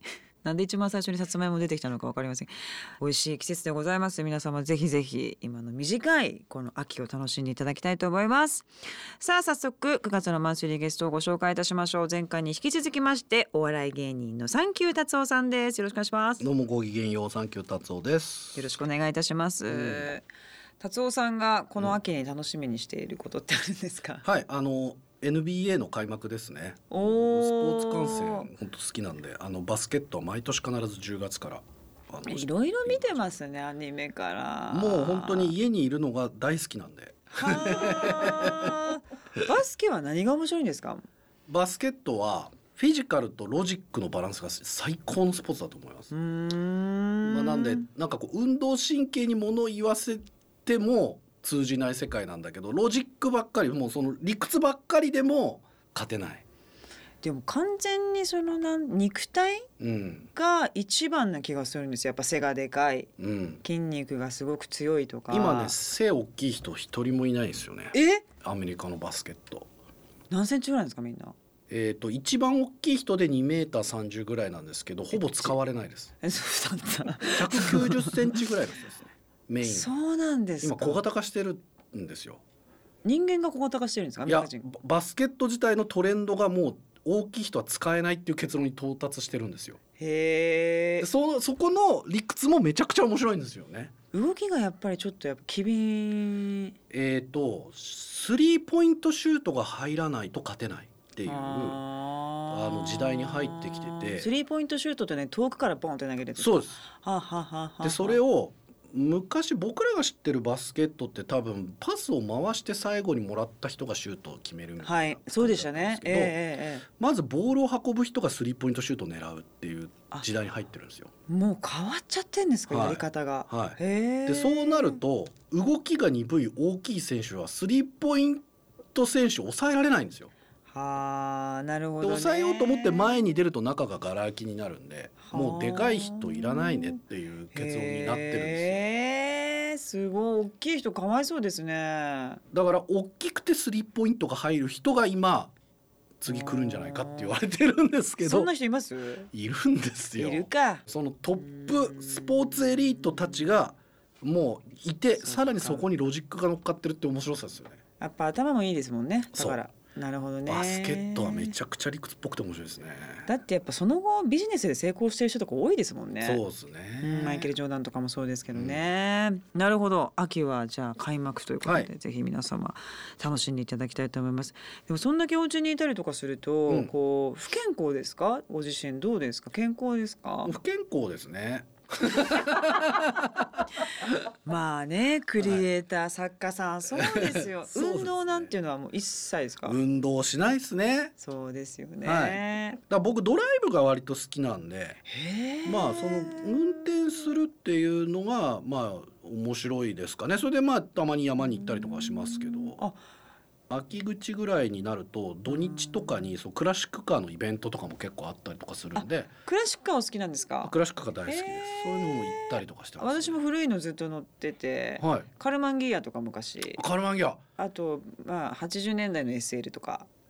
なんで一番最初にさつまいも出てきたのかわかりません美味しい季節でございます皆様ぜひぜひ今の短いこの秋を楽しんでいただきたいと思いますさあ早速9月のマンスリーゲストをご紹介いたしましょう前回に引き続きましてお笑い芸人のサンキュー達夫さんですよろしくお願いしますどうもごきげんよう、サンキュー達夫です。よろしくお願いいたします。達夫さんがこの秋に楽しみにしていることってあるんですか。はい、あの NBA の開幕ですね。スポおーツ観戦お。本当好きなんで、あのバスケットは毎年必ず10月から。あのいろいろ見てますねアニメから。もう本当に。家にいるのが大好きなんで。バスケは何が面白いんですか。バスケットはフィジカルとロジックのバランスが最高のスポーツだと思いますう。ーん。まあ、なんで、なんかこう運動神経に物を言わせても通じない世界なんだけど、ロジックばっかり、もうその理屈ばっかりでも勝てない。でも完全にそのなん肉体うん、が一番な気がするんですよ。やっぱ背がでかい、うん。筋肉がすごく強いとか。今ね背大きい人一人もいないですよねえ？アメリカのバスケット何センチぐらいなんですかみんな。えっ、と一番大きい人で2メーター30ぐらいなんですけどほぼ使われな いですえそうだった。 190センチぐらいの人ですねメインそうなんです今か。小型化してるんですよ人間が小型化してるんですかアいメリやカ人ババスケット自体のトレンドがもう大きい人は使えないっていう結論に到達してるんですよへでえそそこの理屈もめちゃくちゃ面白いんですよね動きがやっぱりちょっとやっぱ機敏えっ、とスリーポイントシュートが入らないと勝てないっていうああの時代に入ってきててスリーポイントシュートってね遠くからボンって投げれてうそうですははははでそれを昔僕らが知ってるバスケットって多分パスを回して最後にもらった人がシュートを決めるみたはいいなそうでしたね感じえだえったんええですけどえまずボールを運ぶ人がスリーポイントシュートを狙うっていうあ時代に入ってるんですよ。えもう変わっちゃってんですか、はいやり方が、はへえい、でそうなると動きが鈍い大きい選手はスリーポイント選手を抑えられないんですよ。はあなるほでど、ね、抑えようと思って前に出ると中ががら空きになるんではあもうでかい人いらないねっていう結論になってるんですよ。へえすごい大きい人かわいそうですねだから大きくてスリーポイントが入る人が今次来るんじゃないかって言われてるんですけそんどな人いますいるんですいよるかそのトップスポーツエリートたちがもういそてうかさらにそこにロジックが乗っかってるって面白さですよねやっぱ頭もいいですもんねだそうからなるほどねバスケットはめちゃゃくちゃ理屈っぽくて面白いですねだってやっぱその後ビジネスで成功してる人とか多いですもんねそうですんねマイケル・ジョーダンとかもそうですけどね、なるほど秋はじゃあ開幕ということで、はぜひ皆様楽しんでいただきたいと思いますでもそんだけお家にいたりとかすると、うんこう不健康ですかご自身どうですか健康ですか不健康ですねまあねクリエイター、作家さんそうですよ そうですね運動なんていうのはもう一切ですか、運動しないですねだかそうですよね、はいへら僕ドライブが割と好きなんでえまあその運転するっていうのがまあ面白いですかねそれでまあたまに山に行ったりとかはしますけどあ秋口ぐらいになると土日とかにそうクラシックカーのイベントとかも結構あったりとかするんでクラシックカーお好きなんですかクラシックカー大好きですへーそういうのも行ったりとかしてます、私も古いのずっと乗ってて、はいカルマンギーアとか昔カルマンギアあとまあ80年代の SL とか